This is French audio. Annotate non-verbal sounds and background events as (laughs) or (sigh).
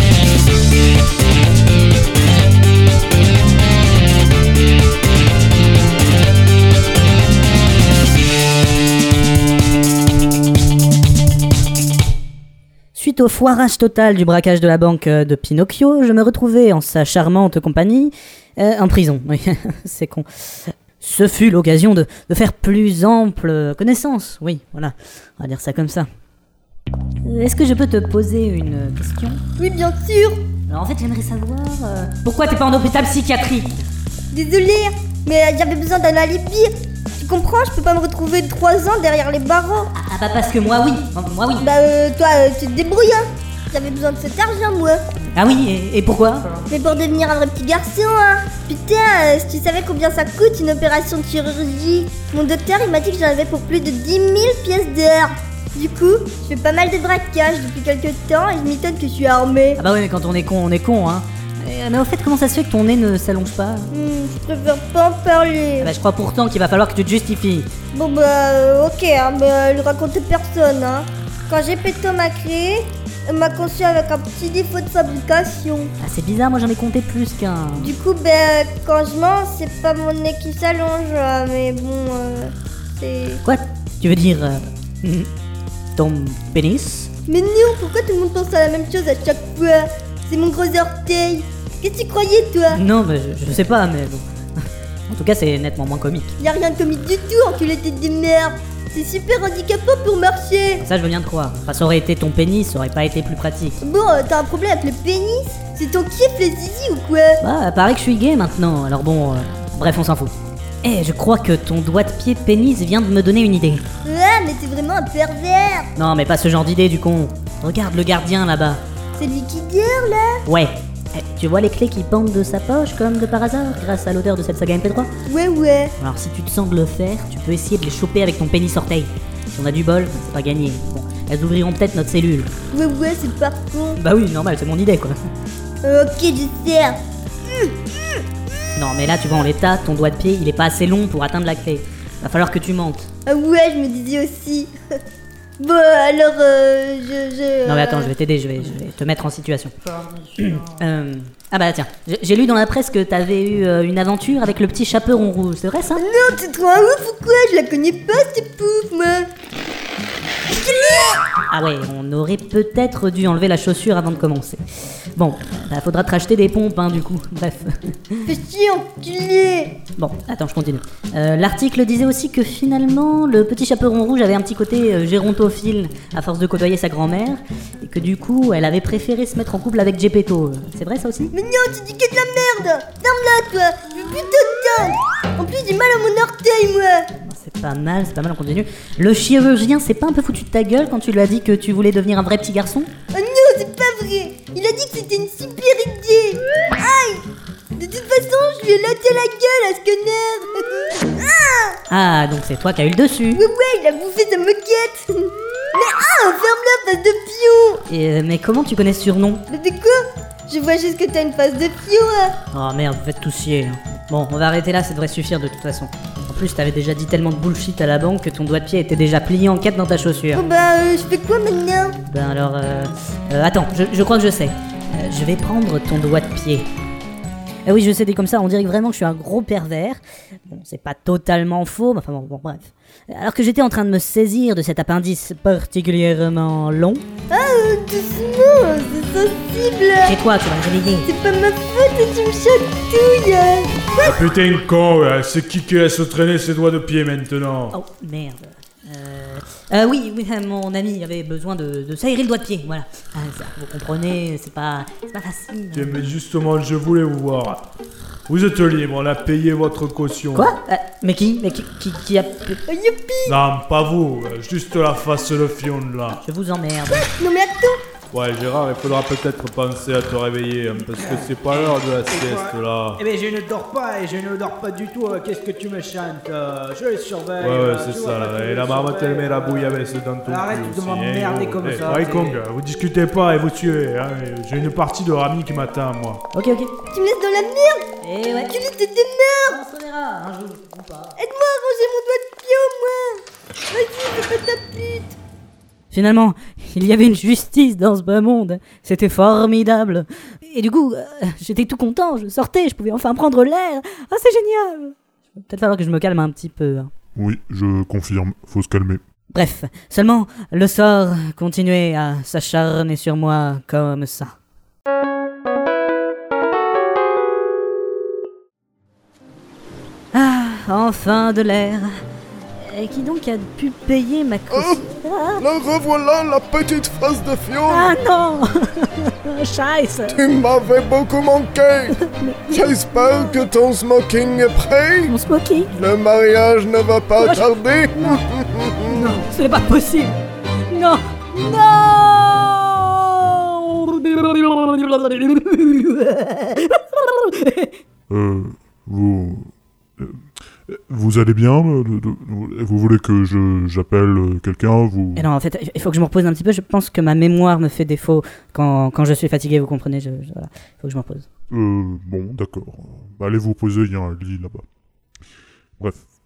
Suite au foirage total du braquage de la banque euh, de Pinocchio, je me retrouvais en sa charmante compagnie euh, en prison. Oui, (laughs) c'est con. Ce fut l'occasion de, de faire plus ample connaissance. Oui, voilà, on va dire ça comme ça. Euh, Est-ce que je peux te poser une euh, question Oui, bien sûr. Alors en fait, j'aimerais savoir euh, pourquoi t'es pas en hôpital psychiatrique. Désolée, mais euh, j'avais besoin d'un alibi. Tu comprends, je peux pas me retrouver trois ans derrière les barreaux. Ah, ah, bah parce que moi oui, moi oui. Bah, euh, toi, euh, tu te débrouilles. hein. J'avais besoin de cet argent, moi. Ah oui, et, et pourquoi Mais pour devenir un vrai petit garçon, hein. Putain, euh, si tu savais combien ça coûte une opération de chirurgie. Mon docteur, il m'a dit que j'en avais pour plus de 10 000 pièces d'heure. Du coup, je fais pas mal de braquages depuis quelques temps et je m'étonne que je suis armée. Ah bah oui, mais quand on est con, on est con, hein. Eh, mais au fait, comment ça se fait que ton nez ne s'allonge pas Hmm, je préfère pas en parler. Ah bah je crois pourtant qu'il va falloir que tu te justifies. Bon bah euh, ok, hein, bah, le raconter personne. Hein. Quand j'ai pété ma créé, elle m'a conçu avec un petit défaut de fabrication. Ah, c'est bizarre, moi j'en ai compté plus qu'un. Du coup, ben, euh, quand je mens, c'est pas mon nez qui s'allonge, euh, mais bon, euh, c'est... Quoi Tu veux dire. euh, ton pénis Mais non, pourquoi tout le monde pense à la même chose à chaque fois C'est mon gros orteil. Qu'est-ce que tu croyais, toi Non, mais je, je sais pas, mais bon. (laughs) En tout cas, c'est nettement moins comique. Y a rien de comique du tout, enculé de tête de merde. C'est super handicapant pour marcher. Ça, je veux bien te croire. Enfin, ça aurait été ton pénis, ça aurait pas été plus pratique. Bon, euh, t'as un problème avec le pénis C'est ton kiff, les zizi ou quoi Bah, paraît que je suis gay maintenant, alors bon. euh, bref, on s'en fout. Eh, je crois que ton doigt de pied de pénis vient de me donner une idée. Ouais, mais t'es vraiment un pervers. Non, mais pas ce genre d'idée, du con. Regarde le gardien là-bas. C'est lui qui dure, là Ouais. Eh, Tu vois les clés qui pendent de sa poche comme de par hasard grâce à l'odeur de cette saga MP3 Ouais, ouais. Alors si tu te sens de le faire, tu peux essayer de les choper avec ton pénis orteil. Si on a du bol, ben, c'est pas gagné. Bon, elles ouvriront peut-être notre cellule. Ouais, ouais, c'est pas con. Bah oui, normal, c'est mon idée quoi. Euh, ok, je sers. Non mais là, tu vois, en l'état, ton doigt de pied, il est pas assez long pour atteindre la clé. Va falloir que tu montes. Ah ouais, je me disais aussi. (laughs) bon, alors, euh, je, je... Non mais attends, je vais t'aider, je vais, je vais te mettre en situation. Euh, ah bah tiens, j'ai- j'ai lu dans la presse que t'avais eu euh, une aventure avec le petit chaperon rouge, c'est vrai ça euh, Non, t'es trop un ouf ou quoi Je la connais pas, cette pouf, moi. Ah ouais, on aurait peut-être dû enlever la chaussure avant de commencer. Bon, bah faudra te racheter des pompes, hein, du coup. Bref. Fais chier, enculé. Bon, attends, je continue. Euh, L'article disait aussi que finalement, le petit chaperon rouge avait un petit côté euh, gérontophile, à force de côtoyer sa grand-mère, et que du coup, elle avait préféré se mettre en couple avec Gepetto. C'est vrai ça aussi Mais non, tu dis que de la merde. Ferme-la, toi. Je suis plutôt de dingue. En plus, j'ai mal à mon orteil, moi. C'est pas mal, c'est pas mal, on continue. Le chirurgien s'est pas un peu foutu de ta gueule quand tu lui as dit que tu voulais devenir un vrai petit garçon Oh non, c'est pas vrai. Il a dit que c'était une super idée. Aïe. De toute façon, je lui ai laté la gueule à ce connard. (laughs) ah Ah, donc c'est toi qui as eu le dessus Ouais, ouais, il a bouffé sa moquette (laughs) Mais ah, ferme-la, face de pion Et, euh, Mais comment tu connais ce surnom Mais t'es quoi Je vois juste que t'as une face de pion, hein Oh merde, vous faites tout scier. hein. Bon, on va arrêter là, ça devrait suffire de toute façon. En plus, t'avais déjà dit tellement de bullshit à la banque que ton doigt de pied était déjà plié en quatre dans ta chaussure. Bon bah, euh, je fais quoi maintenant Ben alors, euh, euh, attends, je, je crois que je sais. Euh, je vais prendre ton doigt de pied. Ah oui, je sais, dit comme ça, on dirait vraiment que je suis un gros pervers. Bon, c'est pas totalement faux, mais enfin bon, bon, bref. Alors que j'étais en train de me saisir de cet appendice particulièrement long, Ah, euh, doucement, c'est sensible et toi, tu vas me réveiller. C'est pas ma faute, tu me chatouilles (laughs) hein. Ah, putain, de con, là. c'est qui qui laisse traîner ses doigts de pied maintenant Oh merde. Euh, euh, oui, oui, euh, mon ami avait besoin de, de s'aérer le doigt de pied, voilà. Ah, ça, vous comprenez, c'est pas, c'est pas facile. Tiens, Mais justement, je voulais vous voir. Vous êtes libre, on a payé votre caution. Quoi Euh, Mais qui Mais qui, qui, qui a... Oh, youpi Non, pas vous, juste la face de fion là. Je vous emmerde. Non mais attends, Ouais, Gérard, il faudra peut-être penser à te réveiller, hein, parce que c'est pas l'heure de la sieste là. Eh ben je ne dors pas et je ne dors pas du tout. euh, Qu'est-ce que tu me chantes euh, Je les surveille. Ouais, euh, ouais, tu c'est vois, ça. bah, là. tu Et les la marmotte, elle surveilles, met la euh, bouillabaisse dans ton Arrête cul de aussi, m'emmerder hein, comme Eh, ça, ouais, t'es- Kong, vous discutez pas et vous tuez. hein, et J'ai une partie de Rami qui m'attend, moi. Ok, ok. Tu me laisses dans la merde Et ouais. Tu laisses de merde On se verra un jour ou pas. Aide-moi à ranger mon doigt de pied au moins Vas-y, fais pas ta pute Finalement, il y avait une justice dans ce bas monde. C'était formidable. Et du coup, euh, j'étais tout content. Je sortais, je pouvais enfin prendre l'air. Ah, c'est génial. Peut-être falloir que je me calme un petit peu. hein. Oui, je confirme, faut se calmer. Bref, seulement le sort continuait à s'acharner sur moi comme ça. Ah, enfin de l'air. Et qui donc a pu payer ma caution La revoilà la petite face de Fion Ah non Scheiße Tu m'avais beaucoup manqué J'espère que ton smoking est prêt Mon smoking Le mariage ne va pas tarder Non, ce n'est pas possible Non Non Euh, vous. euh, Vous allez bien euh, le- le- le- Vous voulez que je j'appelle euh, quelqu'un Vous. Et non, en fait, il faut que je me repose un petit peu. Je pense que ma mémoire me fait défaut quand, quand je suis fatigué, vous comprenez. Je, je- voilà. Il faut que je me repose. Euh, bon, d'accord. Bah, allez vous poser, il y a un lit là-bas. Bref.